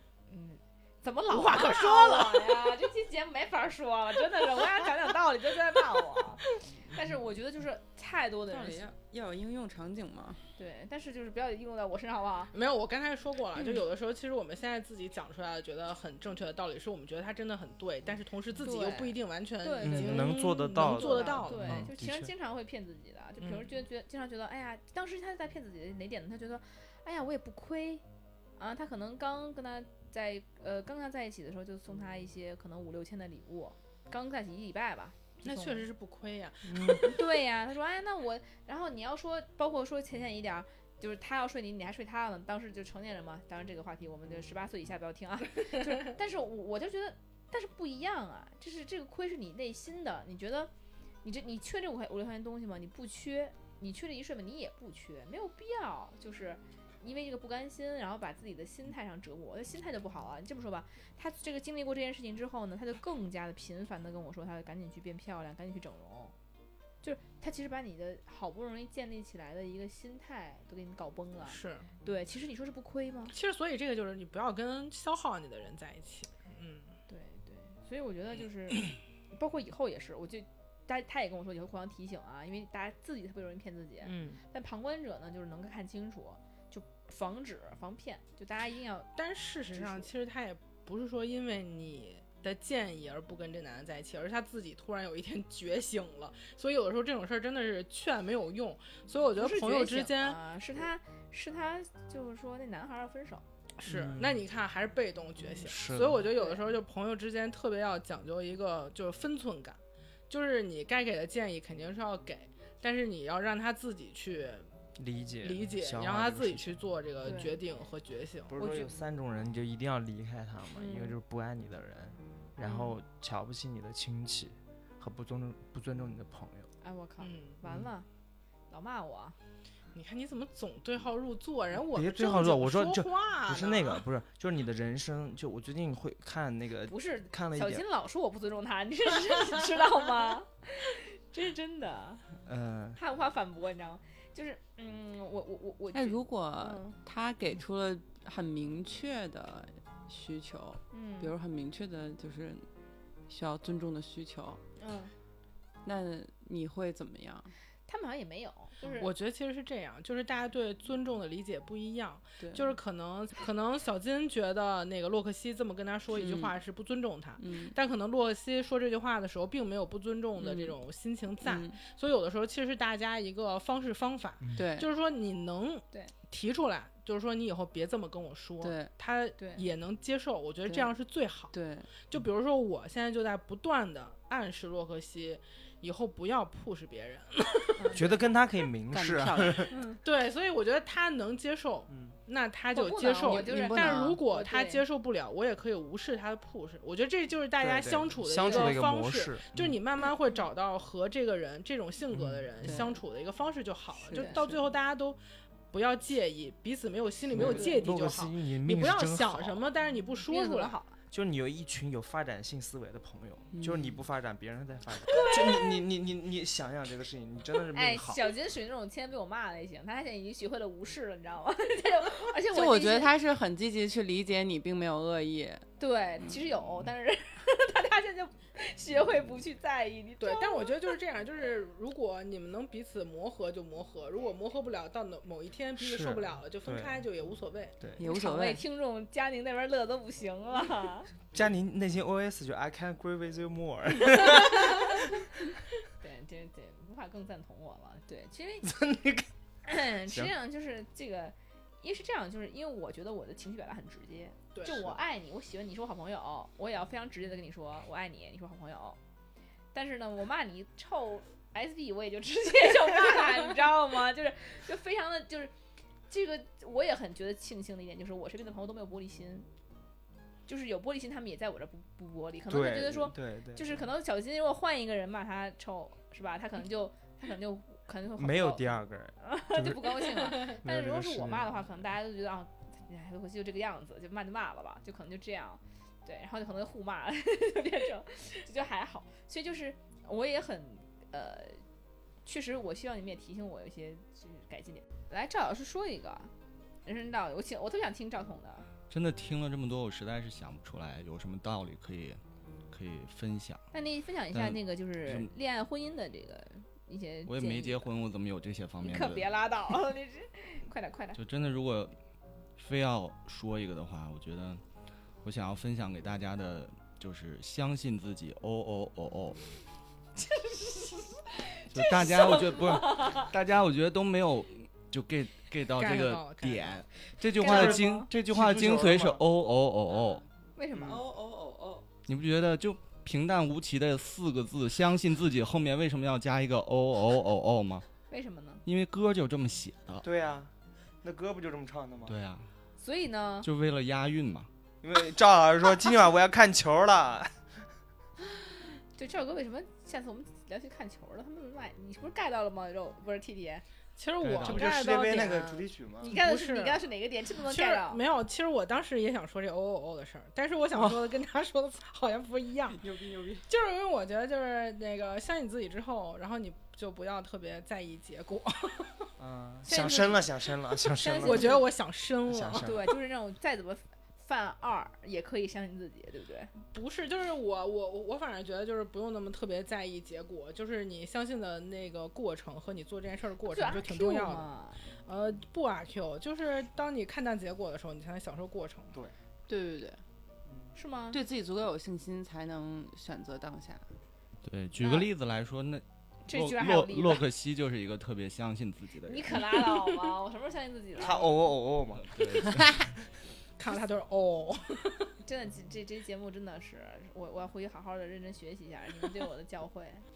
嗯，怎么老无话骂可说我呀？这期节目没法说了，真的是，我想讲讲道理，就在骂我。 但是我觉得就是太多的到人底啊喜要要有应用场景嘛？对，但是就是不要应用在我身上，好不好？没有，我刚才说过了，嗯就有的时候，其实我们现在自己讲出来的，觉得很正确的道理，是我们觉得它真的很对，但是同时自己又对不一定完全对已对经对能做得到能做得的到对，嗯就的其实确经常会骗自己的，啊就比如嗯觉得觉得经常觉得，哎呀，当时他在骗自己的哪点呢？他觉得，哎呀，我也不亏啊。他可能刚跟他在呃刚刚在一起的时候，就送他一些可能五六千的礼物，刚在一起一礼拜吧。就那送确了实是不亏呀、对呀、他说，哎，那我，然后你要说，包括说浅显一点儿，就是他要睡你，你还睡他了，当时就成年人嘛。当然这个话题我们就十八岁以下不要听啊。就是，但是我我就觉得，但是不一样啊，这是这个亏是你内心的，你觉得你这你缺这五块五六块钱东西吗？你不缺，你缺这一瞬吧，你也不缺，没有必要，就是。因为这个不甘心，然后把自己的心态上折磨，那心态就不好了。你这么说吧，他这个经历过这件事情之后呢，他就更加的频繁的跟我说，他赶紧去变漂亮，赶紧去整容，就是他其实把你的好不容易建立起来的一个心态都给你搞崩了。是，对，其实你说这不亏吗？其实所以这个就是你不要跟消耗你的人在一起，嗯，对对，所以我觉得就是，包括以后也是，我就他他也跟我说以后互相提醒啊，因为大家自己特别容易骗自己，嗯，但旁观者呢就是能够看清楚，就防止防骗，就大家一定要但是事实上，指其实他也不是说因为你的建议而不跟这男的在一起，而是他自己突然有一天觉醒了，所以有的时候这种事儿真的是劝没有用，所以我觉不得是朋友觉之醒间啊，是他是他就是说那男孩要分手，是，嗯那你看还是被动觉醒，是所以的我觉得有的时候就朋友之间特别要讲究一个就是分寸感，就是你该给的建议肯定是要给，但是你要让他自己去理解理解，消你让化他这个自己事去情。做这个对决定和觉醒。不是我说觉有三种人你就一定要离开他吗？一个嗯就是不爱你的人，然嗯后瞧不起你的亲戚，和不尊重不尊重你的朋友。哎，我靠，嗯，完了，老骂我啊，你看你怎么总对号入座？人我别们对正号入座经我说说这话不是呢那个，不是，就是你的人生。就我最近会看那呃个，不是看了一小点金，老说我不尊重他，你这是 你知道吗？这是真的，嗯、他无法反驳，你知道吗？就是，嗯，我我我我觉，哎，如果嗯他给出了很明确的需求，嗯，比如很明确的就是需要尊重的需求，嗯，那你会怎么样？他们好像也没有，就是我觉得其实是这样，就是大家对尊重的理解不一样，对，就是可能可能小金觉得那个洛克希这么跟他说一句话是不尊重他，嗯，但可能洛克希说这句话的时候并没有不尊重的这嗯种心情在，嗯所以有的时候其实是大家一个方式方法，对，就是说你能对提出来，就是说你以后别这么跟我说，对他对也能接受，我觉得这对样是最好。对就比如说，我现在就在不断的暗示洛克希，以后不要 push 别人。觉得跟他可以明干示得啊，漂亮，对，所以我觉得他能接受，嗯那他我就不接能受我。就是你不能但如果我他对接受不了，我也可以无视他的 push。我觉得这就是大对家对相处的相处的一个个方模式，式，就是嗯你慢慢会找到和这个人这种性格的嗯人对相处的一个方式就好了。是就的到是最后，大家都不要介意，彼此没有心里没有对芥蒂洛就克希好。你的你命不是要真好想什么，但是你不说出来，好，就是你有一群有发展性思维的朋友，就是你嗯不发展，别人在发展。就你你你你你想想这个事情，你真的是哎，命好。小金属于那种天天被我骂的类型，他现在已经学会了无视了，你知道吗？ 这种，而且就我我这觉得些他是很积极去理解你，并没有恶意。对，其实有，但是 他他现在就学会不去在意，你对，但我觉得就是这样，就是如果你们能彼此磨合就磨合，如果磨合不了，到某某一天彼此受是不了了，就分对开，就也无所谓。也无所场内谓。听众佳宁那边乐得不行了。 佳宁内心 OS 就 I can't agree with you more，对，这这无法更赞同我了。对，其实 嗯那个实际上就是这个，因为是这样，就是因为我觉得我的情绪表达很直接，对，就我爱你，我喜欢你，是我好朋友，我也要非常直接的跟你说我爱你，你是我好朋友。但是呢，我骂你臭 SB，我也就直接就骂他，你知道吗？就是就非常的就是这个，我也很觉得庆幸的一点就是我身边的朋友都没有玻璃心，就是有玻璃心，他们也在我这儿不不玻璃，可能他觉得说 对对，就是可能小金如果换一个人骂他臭是吧？他可能就他可能就可能就没有好第二个人，就不高兴了。没但有是这如果个是事我情骂的话，可能大家都觉得啊，哎，回去就这个样子，就骂就骂了吧，就可能就这样，对，然后就可能互骂， 就变成就就还好。所以就是我也很呃，确实我希望你们也提醒我有一些就是改进点。来，赵老师说一个人生道理，我请我特别想听赵彤的。真的听了这么多，我实在是想不出来有什么道理可以可以分享。那你分享一下但那个就是是恋爱婚姻的这个一些，我也没结。婚，我怎么有这些方你 面可的？别拉倒了，你这快点快点。就真的，如果非要说一个的话，我觉得我想要分享给大家的就是相信自己。哦哦哦哦，就大家，我觉得不是，大家我觉得都没有就 get get 到这 get 个到，get 点。这句话到的了精吗，这句话的精髓是哦哦哦哦。为什么？哦哦你不觉得就平淡无奇的四个字“相信自己”后面为什么要加一个哦哦哦哦吗？为什么呢？因为歌就这么写的。对啊，那歌不就这么唱的吗？对啊，所以呢，就为了押韵嘛。因为赵老师说今晚我要看球了，对赵哥为什么下次我们聊去看球了？他们买你是不是 get 到了吗？肉不是 T 点，其实对我的这不就 get 到世界杯点那个主题曲吗？你 get 的不是是你 get 的是哪个点？这都能其 get 实到。没有，其实我当时也想说这哦哦哦的事儿，但是我想说的跟他说的 好像不一样，牛逼牛逼！就是因为我觉得就是那个相信自己之后，然后你就不要特别在意结果。嗯，现在就想是深了，想深了，想深相了。信我觉得我想深想了，深了，对，就是那种再怎么犯二也可以相信自己，对不对？不是，就是我我我我反正觉得就是不用那么特别在意结果，就是你相信的那个过程和你做这件事儿的过就程就挺重 RQ 要的。嘛。呃，不 RQ，就是当你看淡结果的时候，你才能享受过程。对对对，是吗？对自己足够有信心，才能选择当下。对，举那个例子来说，那这洛居然还有洛例洛子，克希就是一个特别相信自己的人。你可拉倒吧！我什么时候相信自己了？他哦哦哦嘛，对看到他就是哦，真的，这这这 节目真的是我我要回去好好的认真学习一下你们对我的教诲。